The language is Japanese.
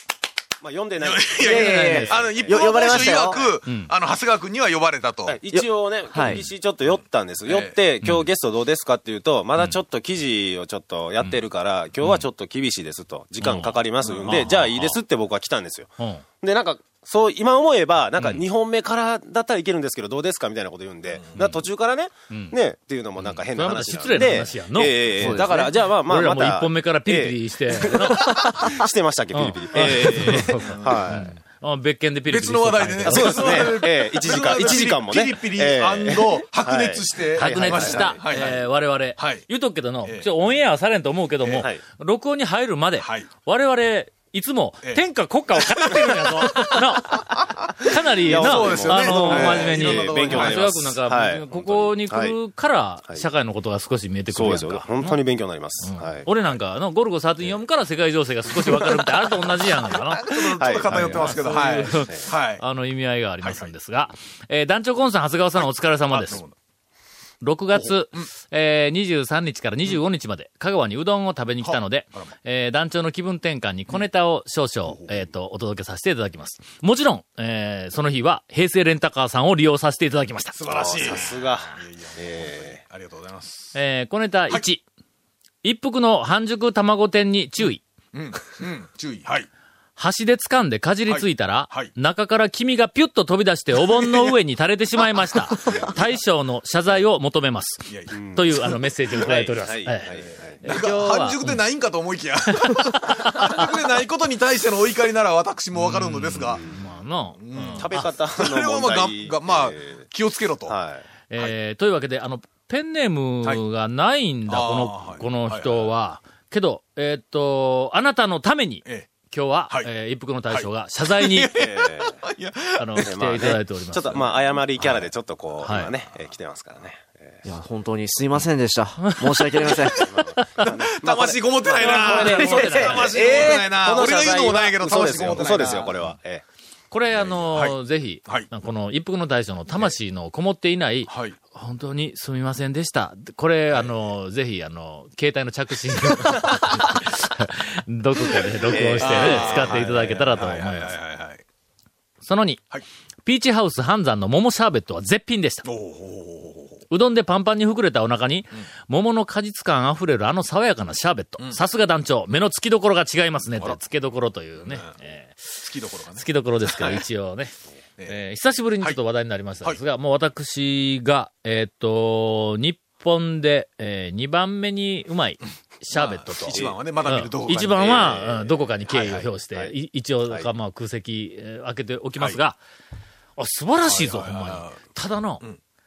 まあ、読んでない。い やいやいやいや、あの、一よ分呼ばれましたよ曰く、あの、長谷川君には呼ばれたと。はい一応ね、はい今日ちょっと寄ったんです。寄って、今日ゲストどうですかって言うと、まだちょっと記事をちょっとやってるから、今日はちょっと厳しいですと、時間かかりますんで、じゃあいいですって僕は来たんですよ。うん。で、なんか、そう、今思えば、なんか2本目からだったらいけるんですけど、どうですかみたいなこと言うんで、途中からね、ね、っていうのもなんか変な話なんで。失礼な話やんの。えだから、じゃあまあまあ、俺らまた。も一本目からピリピリして、ええ。して。ましたっけ、ピリピリ。はい。あ別件でピリピリ別の話題でね。あそうですね。ええ1時間、一時間もね。ピリピリええ。白熱して。白熱した、はい。はい。はいえー我々、はい。言うとくけどの、ええ。ちょオンエアはされんと思うけども、録音に入るまで、はい。我々、いつもええ天下国家を語ってるんやぞ。な、かなりいやな、あの、ええ真面目に。勉強になり長谷川君なんか、はいここに来るから、はい社会のことが少し見えてくそうですよ。るやんか。本当に勉強になります。はい。俺なんかの、ゴルゴ13読むから世界情勢が少しわかるみ たいな、あれと同じやんかな。ちょっと偏ってますけど、はい。はい。あの意味合いがありますんですが、えー団長コンさん、長谷川さんお疲れ様です。6月、えー、23日から25日まで、香川にうどんを食べに来たので、えー団長の気分転換に小ネタを少々、えっ、と、お届けさせていただきます。もちろん、えーその日は平成レンタカーさんを利用させていただきました。素晴らしい。さすが。ありがとうございます。えー小ネタ1、一服の半熟卵店に注意。うん。うん。注意。はい。端で掴んでかじりついたら、はいはい中から黄身がピュッと飛び出してお盆の上に垂れてしまいました。大将の謝罪を求めます。いやいや。というあのメッセージをいただいております。はい。ははいい。えなん今日はか、半熟でないんかと思いきや。半熟でないことに対してのお怒りなら私もわかるのですが、まあな、うん食べ方それのはまあ、が問題。が、まあえ、気をつけろと。ーはい。えーというわけで、あの、ペンネームがないんだ、はいこの、この人は。けど、えーっと、あなたのために、え今日は、はいえー一服の大将が謝罪に、ええ。いや、あの、来ていただいております。ちょっと、まあ、謝りキャラでちょっとこう、はい今ね、えー来てますからね。えいや、本当にすいませんでした。申し訳ありません。魂こもってないな。これねこもってない魂こもってないな。俺が言うのもないけど、そうですよ。魂こもってないな。そうですよ、これは。えこれ、あのーはぜひ、はいこの一服の大将の魂のこもっていない、はい。本当にすみませんでした。これ、あの、ぜひ、あの、携帯の着信 どこかで録音してね、使っていただけたらと思いはいはいます。はいはい。その2、はい。ピーチハウス半山の桃シャーベットは絶品でした。うどんでパンパンに膨れたお腹に、桃の果実感あふれるあの爽やかなシャーベット。さすが団長、目の付きどころが違いますねって、付けどころというね、えー。好きどころがね。付きどころですけど、一応ね。えー。久しぶりにちょっと話題になりましたんですが、もう私が、えーっと、日本で、え2番目にうまいシャーベットと。一番はね、まだ見るどこかに一番は、うんどこかに敬意を表して、一応、まあ、空席、えー開けておきますが、あ、素晴らしいぞ、ほんまに。ただの、